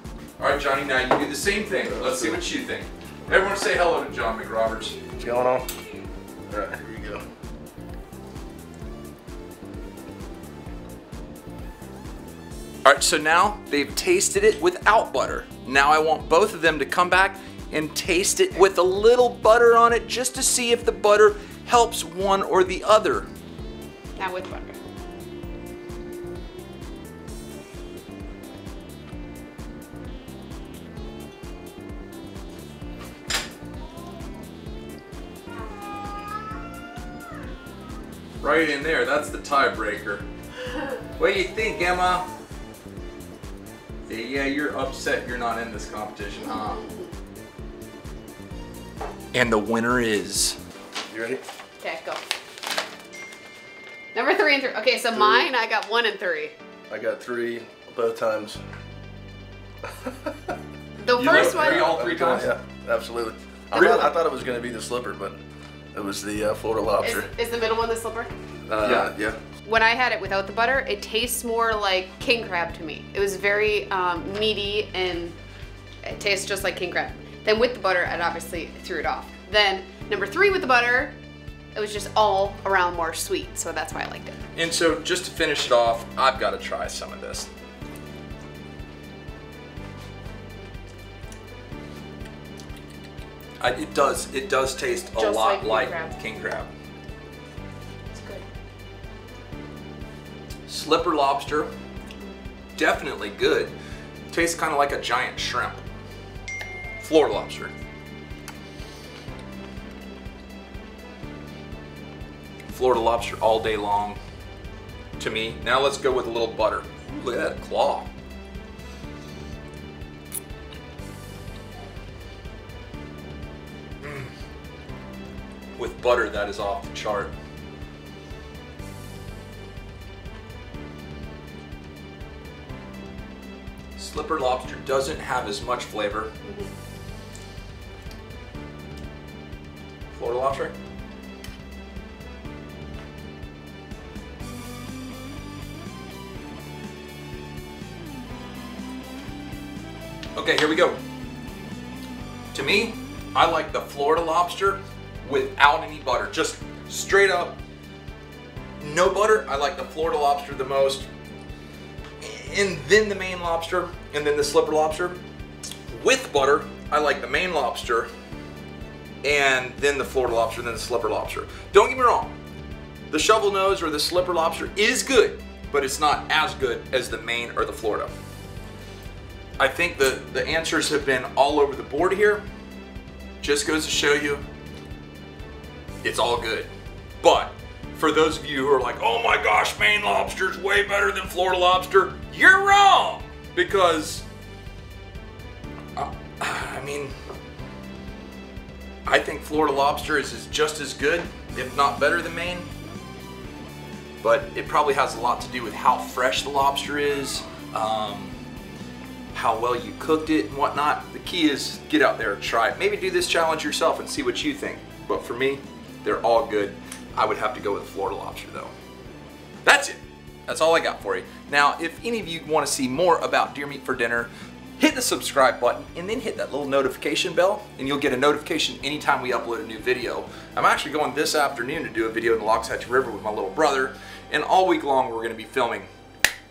All right, Johnny, now you do the same thing. Let's see what you think. Everyone say hello to John McRoberts. What's going on? All right, here we go. All right, so now they've tasted it without butter. Now I want both of them to come back and taste it with a little butter on it just to see if the butter helps one or the other. Not with butter. Right in there, that's the tiebreaker. what do you think, Emma? Yeah, you're upset you're not in this competition, huh? And the winner is. You ready? Okay, go. Number three and three. Okay, so mine, I got one and three. I got three both times. The You first got three all three times? Yeah, absolutely. I, thought, I thought it was going to be the slipper, but it was the uh, Florida is, lobster. is the middle one the slipper? uh, Yeah. yeah. When I had it without the butter, it tastes more like king crab to me. It was very um, meaty and it tastes just like king crab. Then with the butter, it obviously threw it off. Then number three with the butter, it was just all around more sweet, so that's why I liked it. And so, just to finish it off, I've got to try some of this. I, it does. It does taste a Just lot like like, king crab. king crab. It's good. Slipper lobster, definitely good. Tastes kind of like a giant shrimp. Florida lobster. Florida lobster all day long to me. Now let's go with a little butter. Ooh, look at that claw. Butter, that is off the chart. Slipper lobster doesn't have as much flavor. Florida lobster? Okay, here we go. To me, I like the Florida lobster without any butter. Just straight up, no butter. I like the Florida lobster the most and then the Maine lobster, and then the slipper lobster. With butter, I like the Maine lobster, and then the Florida lobster, then the slipper lobster. Don't get me wrong, the shovel nose or the slipper lobster is good, but it's not as good as the Maine or the Florida. I think the, the answers have been all over the board here. Just goes to show you, it's all good. But for those of you who are like, oh my gosh, Maine lobster is way better than Florida lobster, you're wrong. Because, uh, I mean, I think Florida lobster is, is just as good, if not better than Maine. But it probably has a lot to do with how fresh the lobster is, um, how well you cooked it and whatnot. The key is get out there and try it. Maybe do this challenge yourself and see what you think. But for me, they're all good. I would have to go with Florida lobster though. That's it. That's all I got for you. Now, if any of you want to see more about Deer Meat for Dinner, hit the subscribe button and then hit that little notification bell and you'll get a notification anytime we upload a new video. I'm actually going this afternoon to do a video in the Loxahatchee River with my little brother and all week long we're going to be filming.